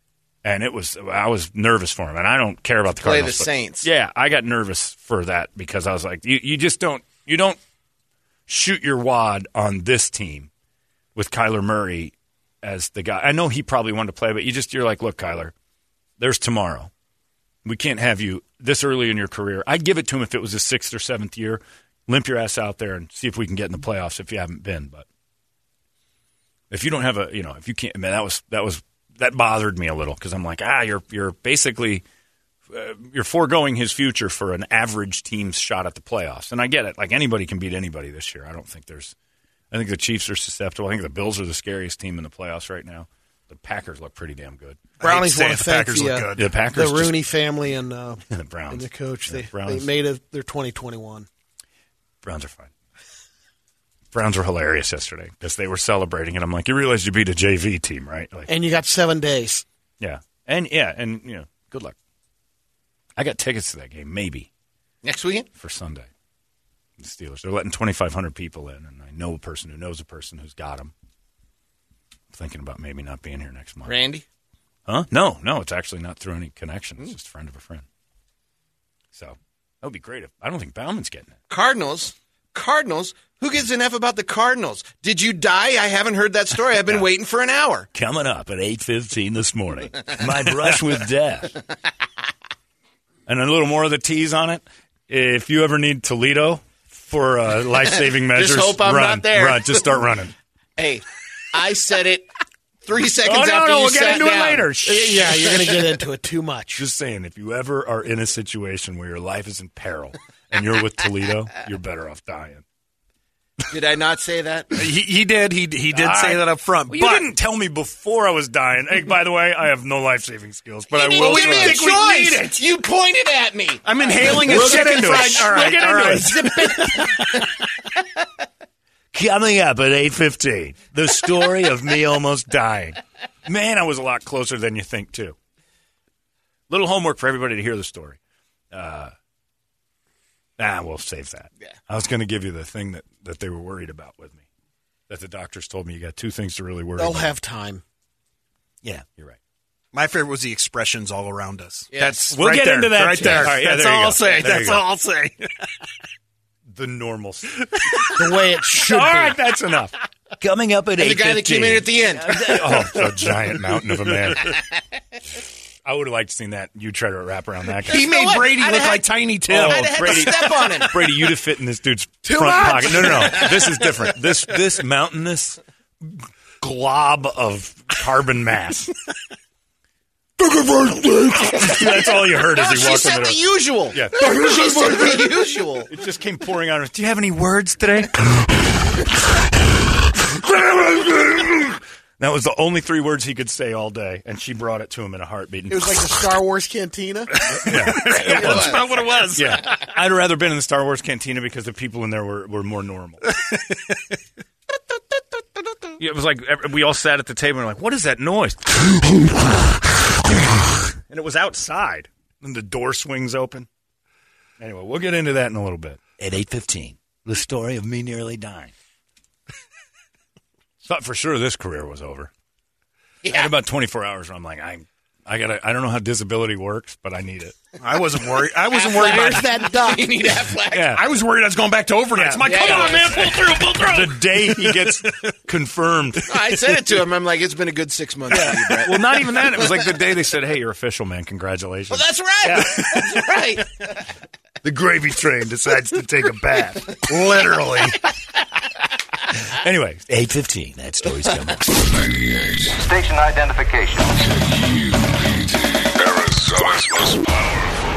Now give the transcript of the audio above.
And it was I was nervous for him and I don't care about the Play the Cardinals, but- Saints. Yeah, I got nervous for that because I was like, you, you just don't you don't shoot your wad on this team with Kyler Murray as the guy. I know he probably wanted to play, but you just you're like, look, Kyler, there's tomorrow. We can't have you this early in your career. I'd give it to him if it was his sixth or seventh year. Limp your ass out there and see if we can get in the playoffs if you haven't been. But if you don't have a, you know, if you can't, man, that was that was that bothered me a little because I'm like, ah, you're you're basically uh, you're foregoing his future for an average team's shot at the playoffs. And I get it. Like anybody can beat anybody this year. I don't think there's. I think the Chiefs are susceptible. I think the Bills are the scariest team in the playoffs right now. The Packers look pretty damn good. Brownies want to thank the, uh, The Packers the just- Rooney family, and uh, The Browns. and the coach. Yeah, They, Browns. they made it. They're twenty twenty one. Browns are fine. Browns were hilarious yesterday because they were celebrating, and I'm like, you realize you beat a JV team, right? Like, And you got seven days. yeah, and yeah, and you know, good luck. I got tickets to that game, maybe Next weekend? for Sunday. The Steelers. They're letting 2,500 people in, and I know a person who knows a person who's got them. Thinking about maybe not being here next month. Randy? Huh? No, no, it's actually not through any connection. Hmm. It's just a friend of a friend. So that would be great if I don't think Bauman's getting it. Cardinals? Cardinals? Who gives an F about the Cardinals? Did you die? I haven't heard that story. I've been waiting for an hour. Coming up at 8.15 this morning, my brush with death. And a little more of the tease on it. If you ever need Toledo for uh, life-saving measures, Just hope I'm run, not there. run. Just start running. Hey, I said it three seconds Oh, no, after no, you we'll get sat into it down. later. Uh, Yeah, you're going to get into it too much. Just saying, if you ever are in a situation where your life is in peril and you're with Toledo, you're better off dying. Did I not say that? He, he did. He he did say that up front. Well, but you didn't tell me before I was dying. Hey, by the way, I have no life saving skills, but I You will. didn't give try. me a choice. You pointed at me. I'm inhaling his We'll shit get into into it. it. All We'll right, get all into right. it. Coming up at eight fifteen, the story of me almost dying. Man, I was a lot closer than you think, too. Little homework for everybody to hear the story. Uh, nah, we'll save that. Yeah. I was going to give you the thing that, that they were worried about with me. That the doctors told me you got two things to really worry They'll about. have time. yeah, you're right. My favorite was the expressions all around us. Yeah. That's We'll right get there, into that right too. there. All right, yeah, That's there you all go. I'll say. There you That's go. all I'll say. The normal. stuff. The way it should All be. right, that's enough. Coming up at And the guy that came in at the end. oh, the giant mountain of a man. I would have liked seen that. You try to wrap around that guy. He made Brady I'd look had- like Tiny Tim. Oh, Brady. step on him. Brady, you'd have fit in this dude's Too front much. pocket. No, no, no. This is different. This this mountainous glob of carbon mass. That's all you heard No, as he she walked said in the the door. usual. Yeah. she said the usual. It just came pouring out. of- Do you have any words today? that was the only three words he could say all day, and she brought it to him in a heartbeat. And It was like the Star Wars cantina. That's about what it was. yeah, I'd rather been in the Star Wars cantina because the people in there were, were more normal. Yeah, it was like ev- we all sat at the table and were like, "What is that noise?" and it was outside, and the door swings open. Anyway, we'll get into that in a little bit. At eight fifteen, the story of me nearly dying. Thought for sure this career was over. I had about twenty four hours where I'm like, I'm I got. I don't know how disability works, but I need it. I wasn't worried. I wasn't worried about you need Affleck. I was worried I was going back to overnights. I'm like, Yeah. come on, man, pull through, pull through. The day he gets confirmed. I said it to him. I'm like, it's been a good six months. For you, Brett. Well, not even that. It was like the day they said, "Hey, you're official, man. Congratulations." Well, that's right. That's right. the gravy train decides to take a bath. Literally. anyway, eight fifteen. That story's coming. Station identification. Arizona.